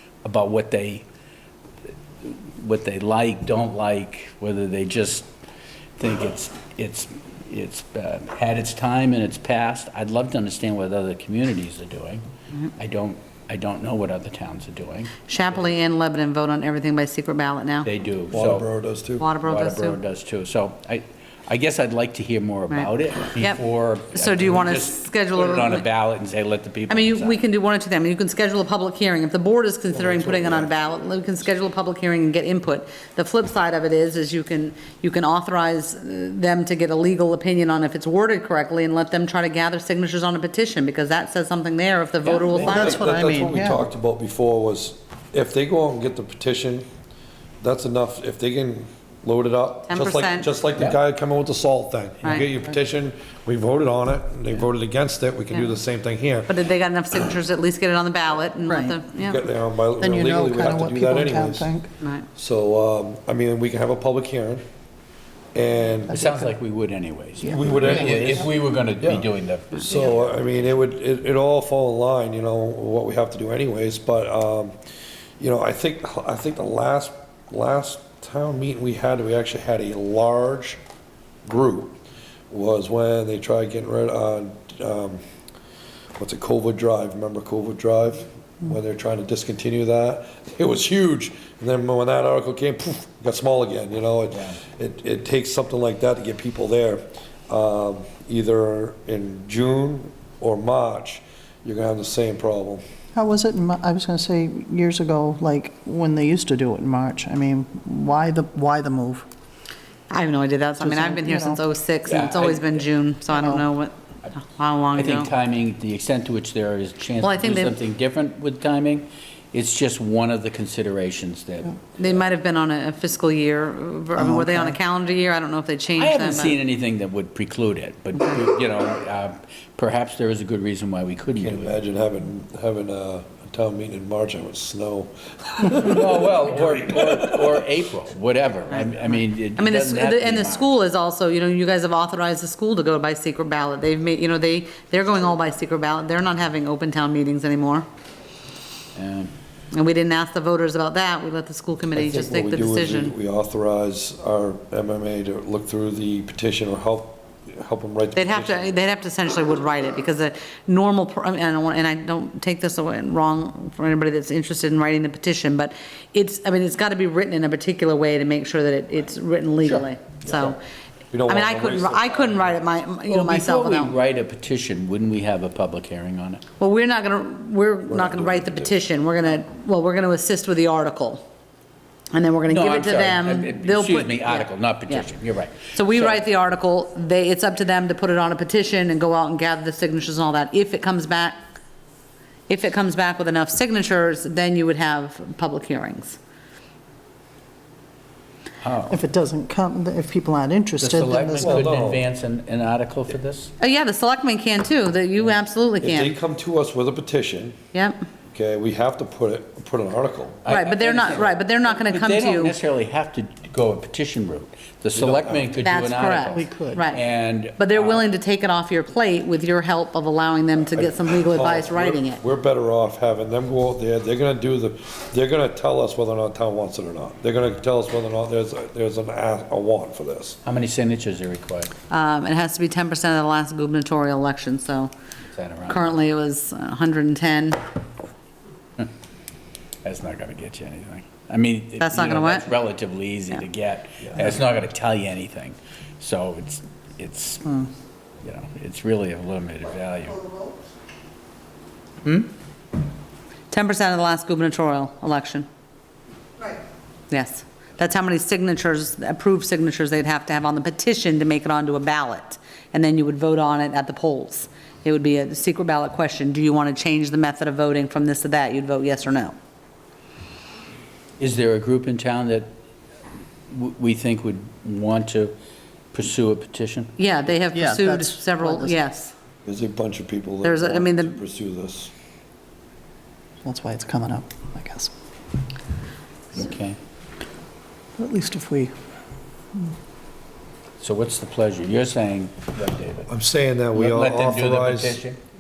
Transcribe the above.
about what they, what they like, don't like, whether they just think it's, it's, it's uh, had its time and it's passed. I'd love to understand what other communities are doing. Mm-hmm. I don't, I don't know what other towns are doing. Chapley and Lebanon vote on everything by secret ballot now. They do. so- Waterboro does too. Waterboro does Waterboro too. does too. So I, I guess I'd like to hear more Right. about it Yep. before. So do you wanna Just schedule Put it a- on a ballot and say, let the people. I mean, you- we decide. can do one or two things. You can schedule a public hearing. If the board is considering putting it on a ballot, we can schedule a public hearing and get input. The flip side of it is, is you can, you can authorize uh, them to get a legal opinion on if it's worded correctly and let them try to gather signatures on a petition, because that says something there if the voter will sign That's it. what I mean, we yeah. talked about before was if they go out and get the petition, that's enough. If they can load it up, just 10%. like, just like the Yeah. guy coming with the salt thing. You Right. get your petition, we voted on it, and they voted against it, we can do Yeah. the same thing here. But if they got enough signatures, at least get it on the ballot and let the, Right. yeah, Get there on by- Then you know legally, we kind have of to what do that people in town anyways. think. right. So, um, I mean, we can have a public hearing, It and sounds like we would anyways. we would anyways. If we were gonna be Yeah. doing the. So, I mean, it would, it, it all fall in line, you know, what we have to do anyways, but, um, you know, I think, I think the last, last town meeting we had, we actually had a large group, was when they tried getting rid of, um, what's it, Covert Drive, remember Covert Drive? Mm. When they're trying to discontinue that, it was huge, and then when that article came, poof, it got small again, you know? It- It, it takes something like that to get people there. Um, either in June or March, you're gonna have the same problem. How was it, in Mar- I was going to say, years ago, like, when they used to do it in March? I mean, why the, why the move? I have no idea. That's, I mean, I've been here Just, you since know. '06, and it's Yeah, I- always been June, so I don't know what, how long I ago. think timing, the extent to which there is a chance Well, I to think do they- something different with timing, it's just one of the considerations that. They might have been on a fiscal year, or- I mean, were they on a Okay. calendar year? I don't know if they changed Oh, I that. haven't but- seen anything that would preclude it, but, you know, uh, perhaps there is a good reason why we couldn't Can't do it. imagine having, having a a town meeting in March and it would snow. Oh, well, or, or, or April, whatever. I I mean, it I mean, the s- doesn't have to the- and be the March. school is also, you know, you guys have authorized the school to go by secret ballot. They've made, you know, they, they're going all by secret ballot. They're not having open town meetings anymore. Um, And we didn't ask the voters about that. We let the school I committee just think make the what we do is we- decision. We authorize our MMA to look through the petition or help, help them write the They'd petition. have to, they'd have to essentially would write it, because the normal, pr- I mean, I don't want, and I don't take this away wrong for anybody that's interested in writing the petition, but it's, I mean, it's got to be written in a particular way to make sure that it, it's written legally, so. I We don't mean, want I to couldn't, waste it. I couldn't write it my, you know, Well, myself. Before we no. write a petition, wouldn't we have a public hearing on it? Well, we're not going to, we're not going to write the petition, we're going to, well, we're going to assist with the article. And then we're going to No, give I'm it to sorry. them. Uh, uh, They'll excuse put- me, yeah, article, not yeah. petition. You're right. So we So- write the article, they, it's up to them to put it on a petition and go out and gather the signatures and all that. If it comes back, if it comes back with enough signatures, then you would have public hearings. If it doesn't come, if people aren't The interested, then selectmen there's no... couldn't no- advance an, an article for this? Oh, yeah, the selectmen can too, that you absolutely If they can. come to us with a petition, Yep, okay, we have to put it, put an article. I- right, but they're not, I- right, but they're not going to But come to you. They don't necessarily have to go a petition route. The selectmen could do That's an correct. article. We could. Right. And. But they're uh, willing to take it off your plate with your help of allowing them to get some legal advice writing it. Oh, We're better off having them go out there, they're gonna do the, they're gonna tell us whether or not town wants it or not. They're gonna tell us whether or not there's, a- there's an, a a want for this. How many signatures are required? Um, it has to be ten percent of the last gubernatorial election, so Is that around? currently it was hundred and ten. That's not gonna get you anything. I mean. it- That's not you know, gonna what? that's Relatively easy to Yeah. get. That's not gonna tell you anything. So it's, it's, Hmm. you know, it's really of limited value. Ten percent of the last gubernatorial election. Right. Yes. That's how many signatures, approved signatures they'd have to have on the petition to make it onto a ballot. And then you would vote on it at the polls. It would be a secret ballot question. Do you want to change the method of voting from this to that? You'd vote yes or no. Is there a group in town that w- we think would want to pursue a petition? Yeah, they have Yeah, pursued that's what several, this- yes. There's a bunch of people There's a- I that mean, want the- to pursue this. That's why it's coming up, I guess. Okay, At least if we, so what's the pleasure? You're saying, what, David? I'm saying that we Let- let them do the authorize. petition?